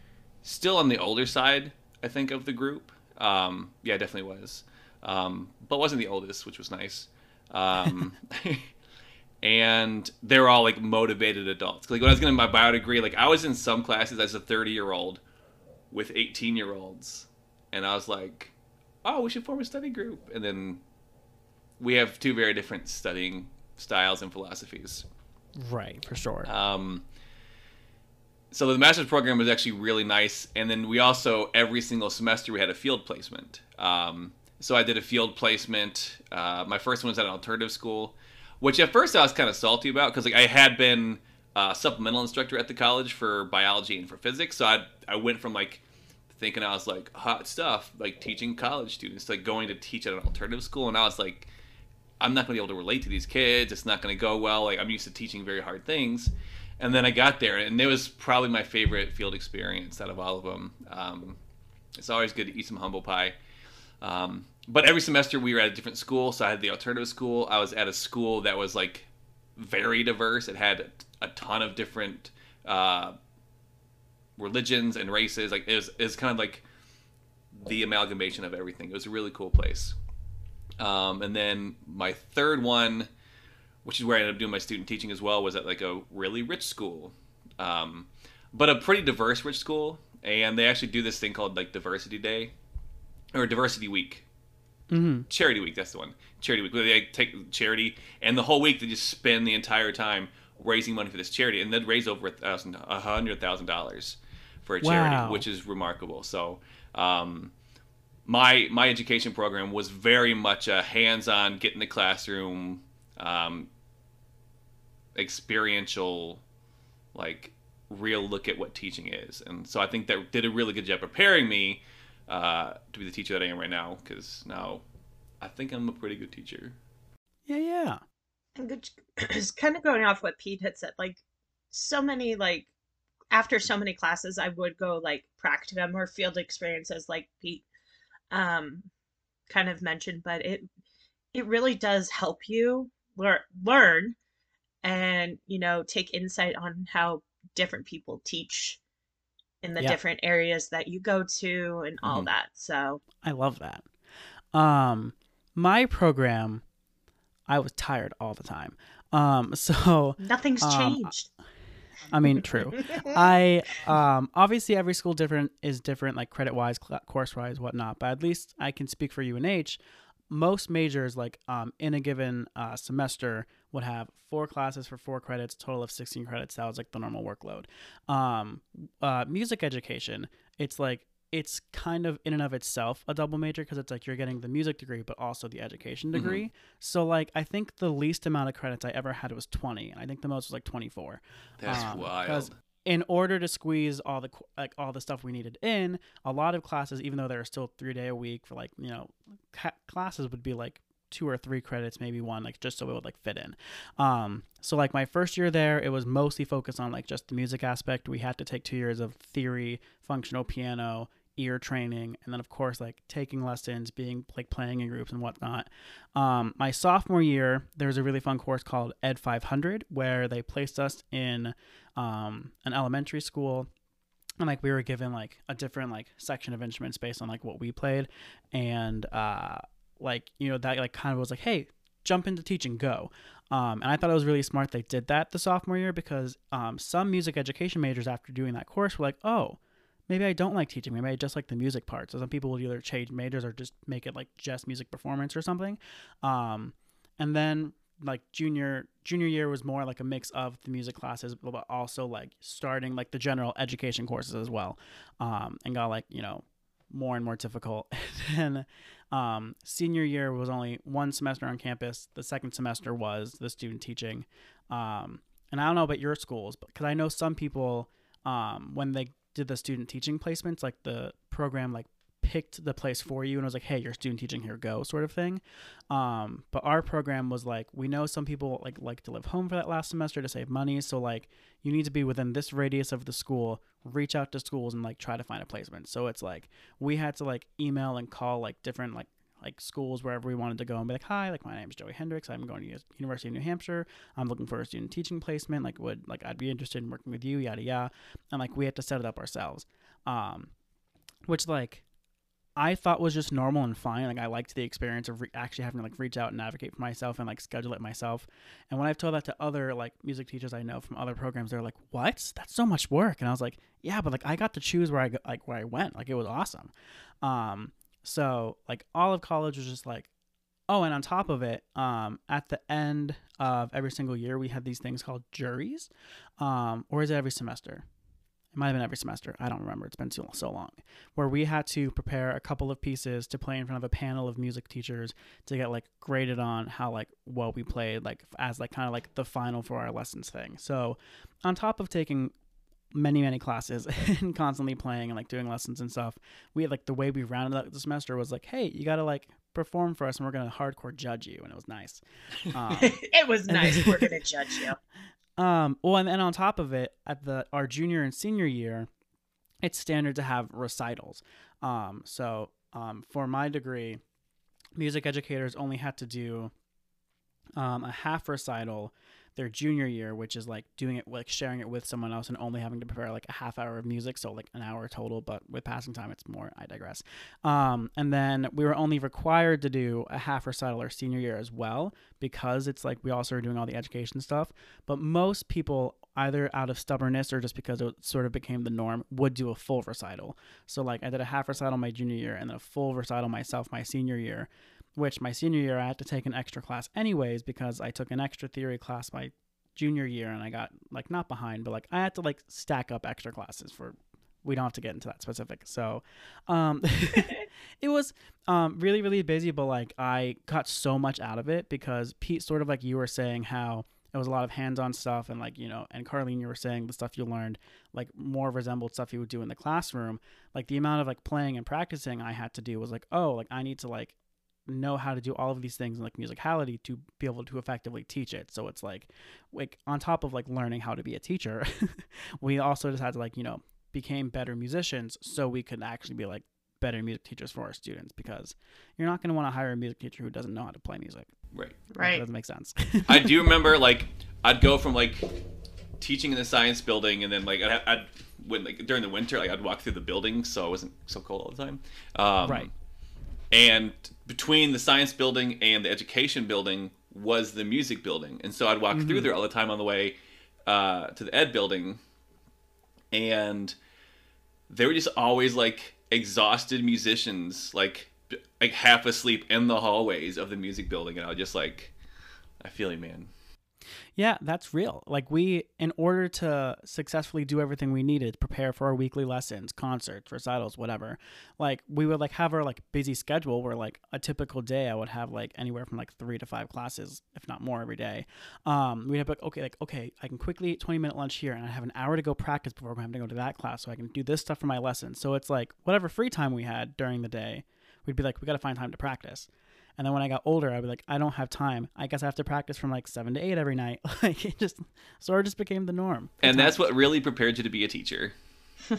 still on the older side, I think, of the group. Um, yeah, definitely was, um, but wasn't the oldest, which was nice. Um, and they're all like motivated adults. Like when I was getting my bio degree, like I was in some classes as a 30 year old with 18 year olds, and I was like, oh, we should form a study group, and then we have two very different studying styles and philosophies. Right, for sure. Um, so the master's program was actually really nice, and then we also every single semester we had a field placement. Um, so I did a field placement. Uh, my first one was at an alternative school, which at first I was kind of salty about because like I had been a supplemental instructor at the college for biology and for physics, so I I went from like thinking I was like hot stuff, like teaching college students, like going to teach at an alternative school, and I was like I'm not going to be able to relate to these kids. It's not going to go well. Like I'm used to teaching very hard things. And then I got there, and it was probably my favorite field experience out of all of them. Um, It's always good to eat some humble pie. Um, but every semester we were at a different school. So I had the alternative school. I was at a school that was like very diverse. It had a ton of different uh, religions and races. Like it was, it was kind of like the amalgamation of everything. It was a really cool place. Um, and then my third one, which is where I ended up doing my student teaching as well, was at like a really rich school, um, but a pretty diverse rich school. And they actually do this thing called like Diversity Day or Diversity Week. Mm-hmm. Charity Week, that's the one. Charity Week. Where they take charity, and the whole week they just spend the entire time raising money for this charity, and they'd raise over a thousand, a hundred thousand dollars for a charity, Wow. which is remarkable. So, um, my my education program was very much a hands-on, get in the classroom, um, experiential, like real look at what teaching is, and so I think that did a really good job preparing me uh, to be the teacher that I am right now. Because now, I think I'm a pretty good teacher. Yeah, yeah. And good, it's kind of going off what Pete had said. Like so many like after so many classes, I would go like practicum or field experiences, like Pete um kind of mentioned. But it it really does help you learn learn and you know take insight on how different people teach in the Yeah. different areas that you go to and all Mhm. that. So I love that. Um, my program, I was tired all the time. Um, so nothing's Um, changed. I mean, true. I um obviously every school different is different, like credit wise, cl- course wise, whatnot. But at least I can speak for UNH. Most majors, like um in a given uh, semester, would have four classes for four credits, total of sixteen credits. That was like the normal workload. Um, uh, music education, it's like it's kind of in and of itself a double major because it's like you're getting the music degree but also the education degree. So like I think the least amount of credits I ever had was twenty, and I think the most was like twenty four That's Um, wild. in order to squeeze all the like all the stuff we needed in a lot of classes even though they were still three day a week for like you know ca- classes would be like two or three credits maybe one like just so it would like fit in. Um so like my first year there it was mostly focused on like just the music aspect. We had to take two years of theory functional piano ear training and then of course like taking lessons being like playing in groups and whatnot. Um, my sophomore year there was a really fun course called ed 500 where they placed us in um, an elementary school. And like we were given like a different like section of instruments based on like what we played. And uh like you know that like kind of was like hey jump into teaching go. Um, and i thought it was really smart they did that the sophomore year because um, some music education majors after doing that course were like oh maybe i don't like teaching. Maybe i just like the music part. So some people would either change majors or just make it like just music performance or something. Um, and then like junior junior year was more like a mix of the music classes but also like starting like the general education courses as well um, and got like you know more and more difficult and then um, senior year was only one semester on campus. The second semester was the student teaching. Um, and i don't know about your schools but because i know some people um, when they did the student teaching placements like the program like picked the place for you and I was like hey you're student teaching here go sort of thing. Um, but our program was like we know some people like like to live home for that last semester to save money. So like you need to be within this radius of the school reach out to schools and like try to find a placement. So it's like we had to like email and call like different like like schools wherever we wanted to go and be like hi like my name's joey hendricks. I'm going to U- university of new hampshire. I'm looking for a student teaching placement. Like would like i'd be interested in working with you yada yada. And like we had to set it up ourselves. Um which like I thought was just normal and fine. Like I liked the experience of re- actually having to like reach out and advocate for myself and like schedule it myself. And when I've told that to other like music teachers I know from other programs, they're like, "What? That's so much work." And I was like, "Yeah, but like I got to choose where I go- like where I went. Like it was awesome." Um, so like all of college was just like, oh, and on top of it, um, at the end of every single year, we had these things called juries, um, or is it every semester? It might have been every semester. I don't remember. It's been so, so long. Where we had to prepare a couple of pieces to play in front of a panel of music teachers to get like graded on how like well we played, like as like kind of like the final for our lessons thing. So, on top of taking many many classes and constantly playing and like doing lessons and stuff, we had like the way we rounded out the semester was like, hey, you gotta like perform for us and we're gonna hardcore judge you, and it was nice. Um, it was nice. We're gonna judge you. um, well, and then on top of it, at the our junior and senior year, it's standard to have recitals. Um, so um, for my degree, music educators only had to do um, a half recital their junior year, which is like doing it like sharing it with someone else and only having to prepare like a half hour of music, so like an hour total. But with passing time, it's more. I digress. Um, and then we were only required to do a half recital our senior year as well because it's like we also are doing all the education stuff. But most people either out of stubbornness or just because it sort of became the norm, would do a full recital. So like I did a half recital my junior year and then a full recital myself my senior year which my senior year I had to take an extra class anyways because I took an extra theory class my junior year and I got like not behind, but like I had to like stack up extra classes for we don't have to get into that specific. So um it was um really, really busy, but like I got so much out of it because Pete sort of like you were saying how it was a lot of hands-on stuff and like you know and carleen you were saying the stuff you learned like more resembled stuff you would do in the classroom like the amount of like playing and practicing i had to do was like oh like i need to like know how to do all of these things in like musicality to be able to effectively teach it. So it's like like on top of like learning how to be a teacher, we also just had to like, you know, became better musicians so we could actually be like better music teachers for our students because you're not going to want to hire a music teacher who doesn't know how to play music. Right. Right. That doesn't make sense. I do remember like I'd go from like teaching in the science building and then like I'd, I'd when like during the winter like I'd walk through the building so it wasn't so cold all the time. Um, right. And between the science building and the education building was the music building, and so I'd walk Mm-hmm. through there all the time on the way uh, to the ed building, and they were just always like exhausted musicians, like like half asleep in the hallways of the music building, and I was just like, I feel you, man. Yeah, that's real. Like we, in order to successfully do everything we needed, prepare for our weekly lessons, concerts, recitals, whatever. Like we would like have our like busy schedule where like a typical day I would have like anywhere from like three to five classes, if not more, every day. Um, we'd have like okay, like okay, I can quickly eat twenty minute lunch here, and I have an hour to go practice before I'm having to go to that class, so I can do this stuff for my lessons. So it's like whatever free time we had during the day, we'd be like, we got to find time to practice. And then when I got older, I'd be like, I don't have time. I guess I have to practice from like seven to eight every night. Like it just sort of just became the norm. And that's what really prepared you to be a teacher.